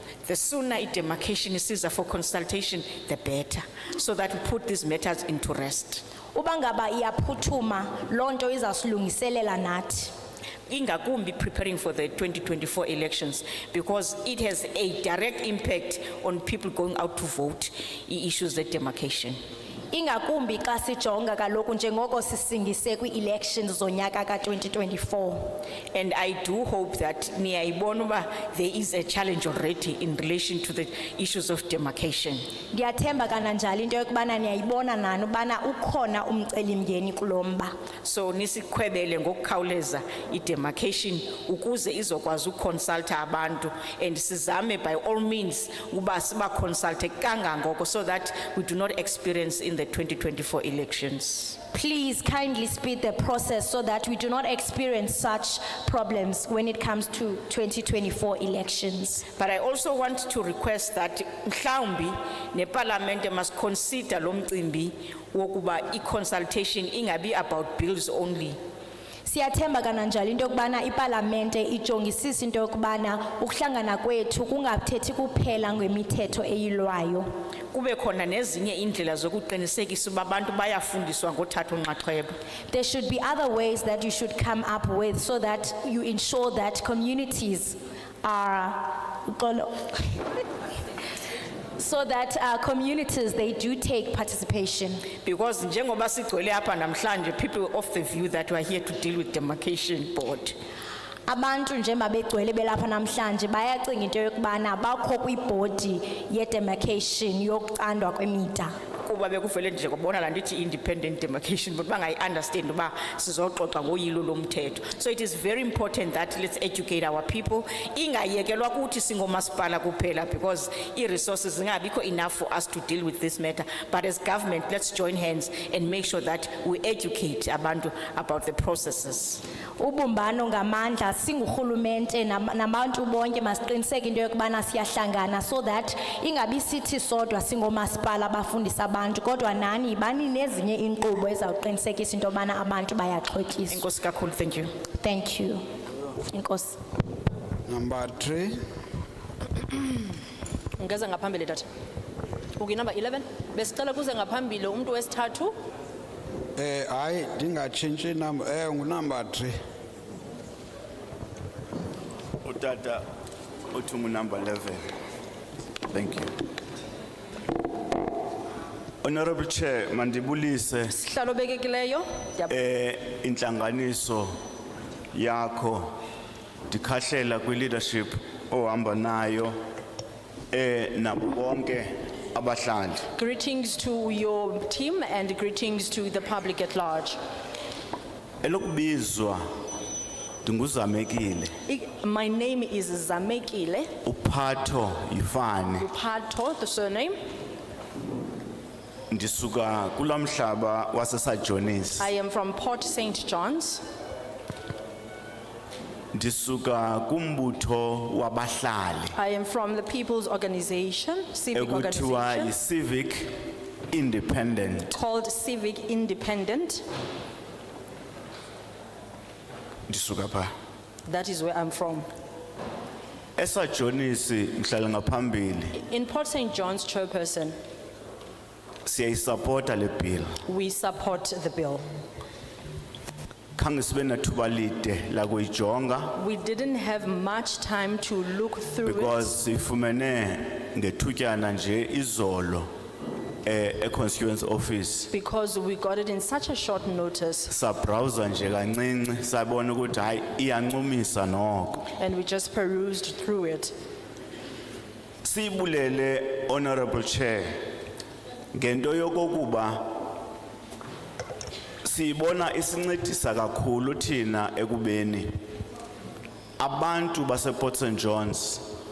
The sooner a demarcation is easier for consultation, the better, so that we put these matters into rest. uba ngaba iyaphuthuma loo nto izawusilungiselela nathi Ingakumbi preparing for the 2024 elections because it has a direct impact on people going out to vote, i- issues that demarcation. ingakumbi xa sijonga kaloku njengoko sisingise kwii-elections zonyaka ka-2024 And I do hope that Niaibonuba, there is a challenge already in relation to the issues of demarcation. ndiyathemba kananjalo into yokubana niyayibona nani ubana ukhona umcelimngeni kulo mba So nisikwebele ngokukhawuleza i-demarcation ukuze izokwazi ukonsulta abantu and sizame by all means uba siba consulte kangangoko so that we do not experience in the 2024 elections. please kindly speed the process so that we do not experience such problems when it comes to 2024 elections But I also want to request that mhlawumbi neparlamente must consider lo mcimbi wokuba i-consultation ingabi about bills only. siyathemba kananjalo into yokubana ipalamente ijongisise into yokubana ukuhlangana kwethu kungathethi kuphela ngemithetho eyilwayo Kube khona nezinye indlela zokuqinisekisa uba abantu bayafundiswa ngothatha unxaxheba. there should be other ways that you should come up with so that you ensure that communities are uxolo. so that uh, communities they do take participation Because njengoba sigcwele apha namhlanje, people of the view that we are here to deal with demarcation board. abantu njengoba begcwele belapha namhlanje bayacinga into yokubana bakho kwibhodi ye-demarcation yokucandwa kwemida Kuba bekuvele nje kubona la ndithi independent demarcation, but bangayi-understand uba sizoxoxa ngoyilo lomthetho. So it is very important that let's educate our people. Ingayekelwa kuthi singomasipala kuphela because i-resources zingabikho enough for us to deal with this matter. But as government, let's join hands and make sure that we educate abantu about the processes. ubumbano ngamandla singurhulumente nam- nabantu bonke masiqiniseke into yokubana siyahlangana so that ingabi sithi sodwa singomasipala abafundisa abantu kodwa nani bani nezinye iinkqubo ezawuqinisekisa into yobana abantu bayaxhotyiswa Inkosi kakhulu, thank you. thank you inkosi Number three, Ngeza ngaphambili tata. Okay, number 11. Besicela kuze ngaphambili umuntu wesithathu. eh, hayi, ndingatshintshi number, eh, ngunumber three. Utata, utumu number eleven. Thank you. Honorable Chair, mandibulise Sihlalo bekekileyo. Ndiyabonga. eh intlanganiso yakho ndikhahlela kwi leadership ohamba nayo eh nabo bonke abahlali. Greetings to your team and greetings to the public at large. Elokubizwa ndinguzamekile I- My name is Zamekile uphatho yifane Uphato, the surname. ndisuka kulamhlaba wasesajonis I am from Port St. John's. ndisuka kumbutho wabahlali I am from the People's Organization, civic ekuthiwa organization yi-civic independent called Civic Independent. ndisuka phaa That is where I'm from. esajonisi mhlala ngaphambili In Port St. John's, chairperson, siyayisapota le bill we support the bill. khange sibe nathuba lide lakuyijonga We didn't have much time to look through it because siyifumene ngethutyana nje izolo eh e-constituency office because we got it in such a short notice sabrowser nje kancinci sabona ukuthi hayi iyancumisa noko and we just perused through it. siyibulele honorable chair ngento yokokuba siyibona isincedisa kakhulu thina ekubeni abantu baseport st johns